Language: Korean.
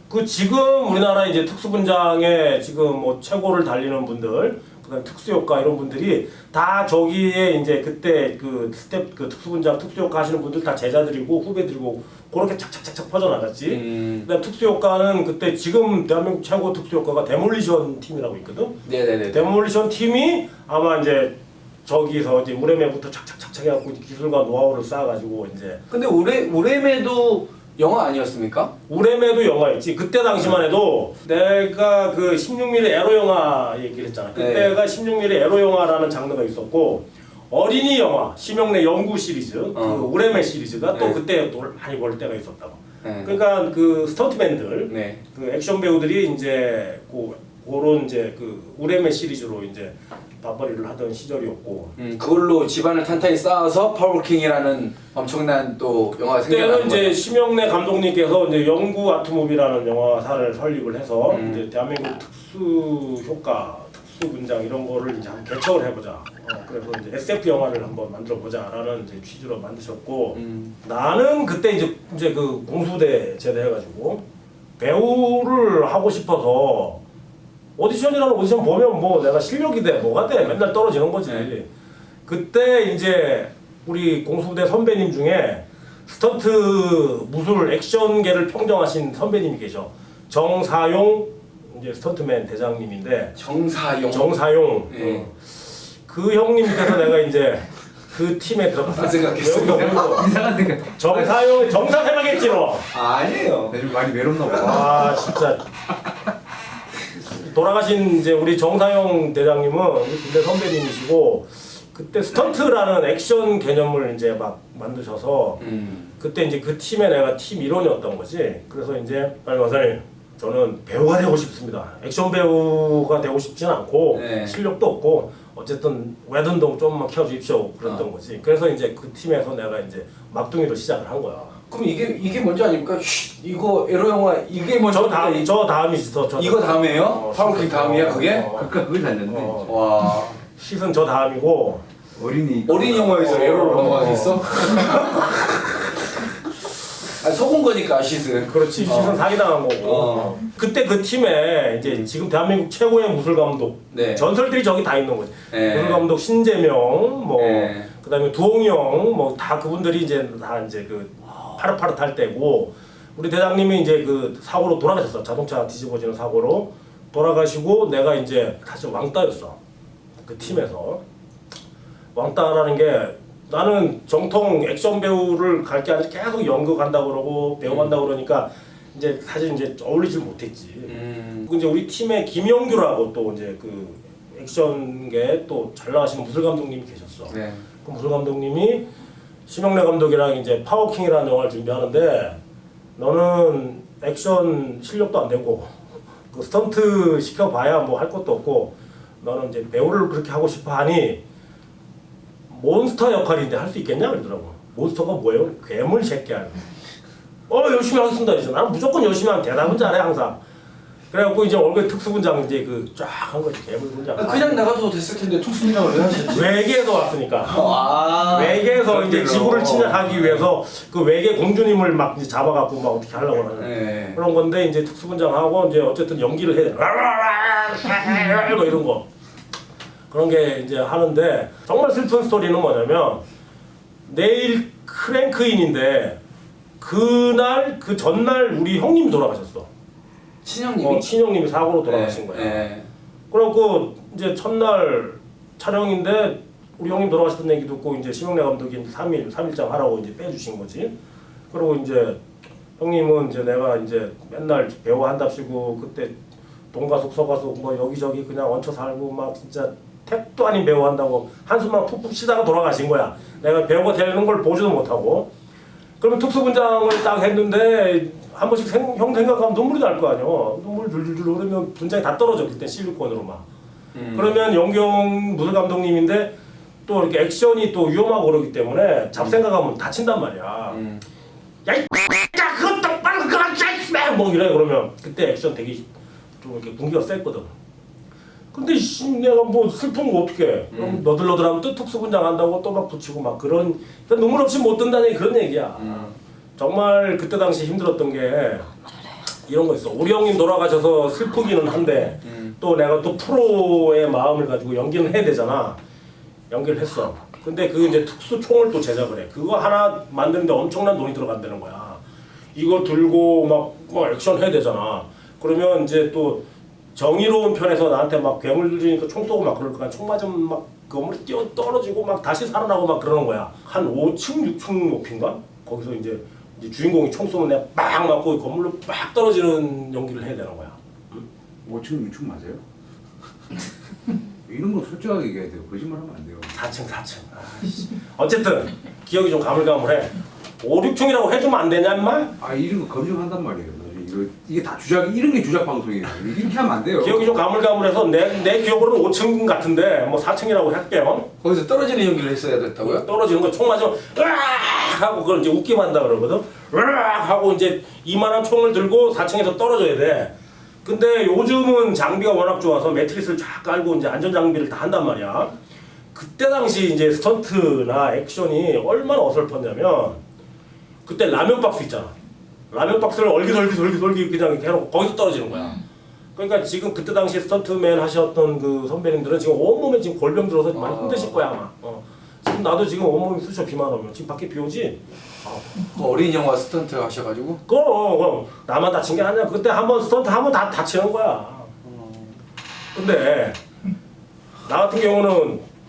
그 지금 우리나라 이제 특수 분장에 지금 뭐 최고를 달리는 분들, 그다음 특수 효과 이런 분들이 다 저기에 이제 그때 그 스텝 그 특수 분장, 특수 효과 하시는 분들 다 제자들이고 후배들이고 그렇게 착착착착 퍼져나갔지. 음. 그다음 특수 효과는 그때 지금 대한민국 최고 특수 효과가 데몰리션 팀이라고 있거든. 네네네. 데몰리션 팀이 아마 이제 저기서 이제 우레메부터 착착착착 해갖고 기술과 노하우를 쌓아가지고 이제 근데 우레 우레메도 영화 아니었습니까? 우레메도 영화였지. 그때 당시만 해도 내가 그 16mm 에로 영화 얘기를 했잖아. 그때가 16mm 에로 영화라는 장르가 있었고 어린이 영화 심영래 연구 시리즈 그 어. 우레메 시리즈가 또 네. 그때 돈 많이 벌 때가 있었다고. 네. 그러니까 그 스턴트맨들 네. 그 액션 배우들이 이제 그 그런 이제 그 우레메 시리즈로 이제 밥벌이를 하던 시절이었고 음, 그걸로 집안을 탄탄히 쌓아서 파워킹이라는 엄청난 또 영화가 생겨난 그때는 이제 거예요. 심영래 감독님께서 이제 영구 아트무비라는 영화사를 설립을 해서 음. 이제 대한민국 특수 효과, 특수 분장 이런 거를 이제 한번 개척을 해보자. 어, 그래서 이제 SF 영화를 한번 만들어 보자라는 이제 취지로 만드셨고 음. 나는 그때 이제 이제 그 공수대 제대해가지고 배우를 하고 싶어서 오디션이라는 오디션 보면 뭐 내가 실력이 돼 뭐가 돼 맨날 떨어지는 거지. 네. 그때 이제 우리 공수대 선배님 중에 스턴트 무술 액션계를 평정하신 선배님이 계셔. 정사용 이제 스턴트맨 대장님인데 정사용. 정사용 네. 어. 그 형님 밑에서 내가 이제 그 팀에? 외우고 외우고. 이상한 생각. 정사용 정사 생각했지 너. 아니에요. 요즘 많이 외롭나 봐. 아 진짜 돌아가신 이제 우리 정사용 대장님은 우리 군대 선배님이시고 그때 스턴트라는 액션 개념을 이제 막 만드셔서 음. 그때 이제 그 팀에 내가 팀 일원이었던 거지. 그래서 이제 빨리 원사님 저는 배우가 되고 싶습니다. 액션 배우가 되고 싶진 않고 네. 실력도 없고 어쨌든 외든동 좀만 키워주십시오 그랬던 아. 거지. 그래서 이제 그 팀에서 내가 이제 막둥이로 시작을 한 거야. 그럼 이게 이게 먼저 아닙니까? 쉿, 이거 에로 영화 이게 먼저 저 다음 저 다음이지 저, 저 이거 다음이에요? 어, 파워킹 시즌. 다음이야 어, 그게? 어, 그러니까 그걸 달렸네. 어. 와 시즌 저 다음이고 어린이. 어린 영화에서 어. 에로로 넘어가겠어? 아 속은 거니까 시즌. 그렇지 어. 시즌 사기 당한 거고 어. 그때 그 팀에 이제 지금 대한민국 최고의 무술 감독 네. 전설들이 저기 다 있는 거지 네. 무술 감독 신재명 뭐 네. 그다음에 두홍이 형뭐 다 그분들이 이제 다 이제 그 파릇파릇할 때고 우리 대장님이 이제 그 사고로 돌아가셨어 자동차 뒤집어지는 사고로 돌아가시고 내가 이제 사실 왕따였어 그 팀에서 왕따라는 게 나는 정통 액션 배우를 갈 게 아니라 계속 연극 한다고 그러고 배우 한다고 그러니까 이제 사실 이제 어울리질 못했지. 음. 그리고 이제 우리 팀에 김영규라고 또 이제 그 액션계 또 잘 나가시는 무술 감독님이 계셨어. 네. 그 무술 감독님이 심영래 감독이랑 이제 파워킹이라는 영화를 준비하는데 너는 액션 실력도 안 되고 그 스턴트 시켜봐야 뭐 할 것도 없고 너는 이제 배우를 그렇게 하고 싶어 하니 몬스터 역할인데 할 수 있겠냐? 그러더라고. 몬스터가 뭐예요? 괴물 새끼야. 어 열심히 하겠습니다. 이제 나는 무조건 열심히 하면 대답은 잘해 항상 그래갖고 이제 얼굴 특수분장 이제 그 쫙 한 거지 개물분장. 아, 그냥 나가도 됐을 텐데 툭순이라고 왜 하셨지? 외계에서 왔으니까. 아 외계에서 이제. 지구를 침략하기 위해서 그 외계 공주님을 막 이제 잡아갖고 막 어떻게 하려고 하는 네. 그런 건데 이제 특수분장하고 이제 어쨌든 연기를 해야 돼. 뭐 이런 거 그런 게 이제 하는데 정말 슬픈 스토리는 뭐냐면 내일 크랭크인인데 그날 그 전날 우리 형님이 돌아가셨어. 친형님이 어, 친형님이 사고로 돌아가신 거야. 네. 그래갖고 이제 첫날 촬영인데 우리 형님 돌아가셨던 얘기 듣고 이제 심영래 감독이 이제 3일 3일장 하라고 이제 빼주신 거지. 그리고 이제 형님은 이제 내가 이제 맨날 배우 한답시고 그때 동가숙 서가숙 뭐 여기저기 그냥 얹혀 살고 막 진짜 택도 아닌 배우 한다고 한숨만 푹푹 쉬다가 돌아가신 거야. 내가 배우가 되는 걸 보지도 못하고. 그러면 특수분장을 딱 했는데 한 번씩 생, 형 생각하면 눈물이 날 거 아니야. 눈물 줄줄줄 흐르면 분장이 다 떨어져 그때 실리콘으로 막. 음. 그러면 영경 무술 감독님인데 또 이렇게 액션이 또 위험하고 그러기 때문에 잡생각하면 다친단 말이야. 음. 야, 이 야, 그거 똑바로 그거 야, 뭐 이래 그러면 그때 액션 되게 좀 이렇게 분기가 셌거든. 근데 씨, 내가 뭐 슬픈 거 어떻게? 그럼 너들너들하면 또 특수 분장 한다고 또 막 붙이고 막 그런 그러니까 눈물 없이 못 든다는 그런 얘기야. 음. 정말 그때 당시 힘들었던 게 이런 거 있어. 우리 형님 돌아가셔서 슬프기는 한데 음. 또 내가 또 프로의 마음을 가지고 연기는 해야 되잖아. 연기를 했어. 근데 그 이제 특수 총을 또 제작을 해. 그거 하나 만드는데 엄청난 돈이 들어간다는 거야. 이거 들고 막, 막 액션 해야 되잖아. 그러면 이제 또 정의로운 편에서 나한테 막 괴물 들이니까 총 쏘고 막 그럴 거야. 총 맞으면 막 건물이 뛰어 떨어지고 막 다시 살아나고 막 그러는 거야. 한 5층, 6층 높이인가? 거기서 이제 주인공이 총 쏘면 내가 빡 맞고 건물로 빡 떨어지는 연기를 해야 되는 거야. 5층 6층 맞아요? 이런 거 솔직하게 얘기해야 돼요. 거짓말 하면 안 돼요. 4층 4층 아이씨. 어쨌든 기억이 좀 가물가물해 5, 6층이라고 해주면 안 되냐 임마? 아 이런 거 검증한단 말이에요. 이거 이게 다 주작 이런 게 주작 방송이에요. 이렇게 하면 안 돼요. 기억이 좀 가물가물해서 내, 내 기억으로는 5층 같은데 뭐 4층이라고 할게요 거기서 떨어지는 연기를 했어야 됐다고요? 떨어지는 거 총 맞으면 으악 하고 그걸 이제 웃기만 한다 그러거든 으악 하고 이제 이만한 총을 들고 4층에서 떨어져야 돼 근데 요즘은 장비가 워낙 좋아서 매트리스를 쫙 깔고 이제 안전 장비를 다 한단 말이야 그때 당시 이제 스턴트나 액션이 얼마나 어설펐냐면 그때 라면 박스 있잖아. 라면 박스를 얼기설기 설기 설기 그냥 이렇게 해놓고 거기서 떨어지는 거야. 그러니까 지금 그때 당시 스턴트맨 하셨던 그 선배님들은 지금 온몸에 지금 골병 들어서 많이 힘드실 거야 아마. 어. 지금 나도 지금 온몸이 쑤셔 비만 오면 지금 밖에 비 오지. 그 어린 영화 스턴트 하셔가지고 그럼 그럼 나만 다친 게 아니야. 그때 한 번 스턴트 하면 다 다치는 거야. 근데 나 같은 경우는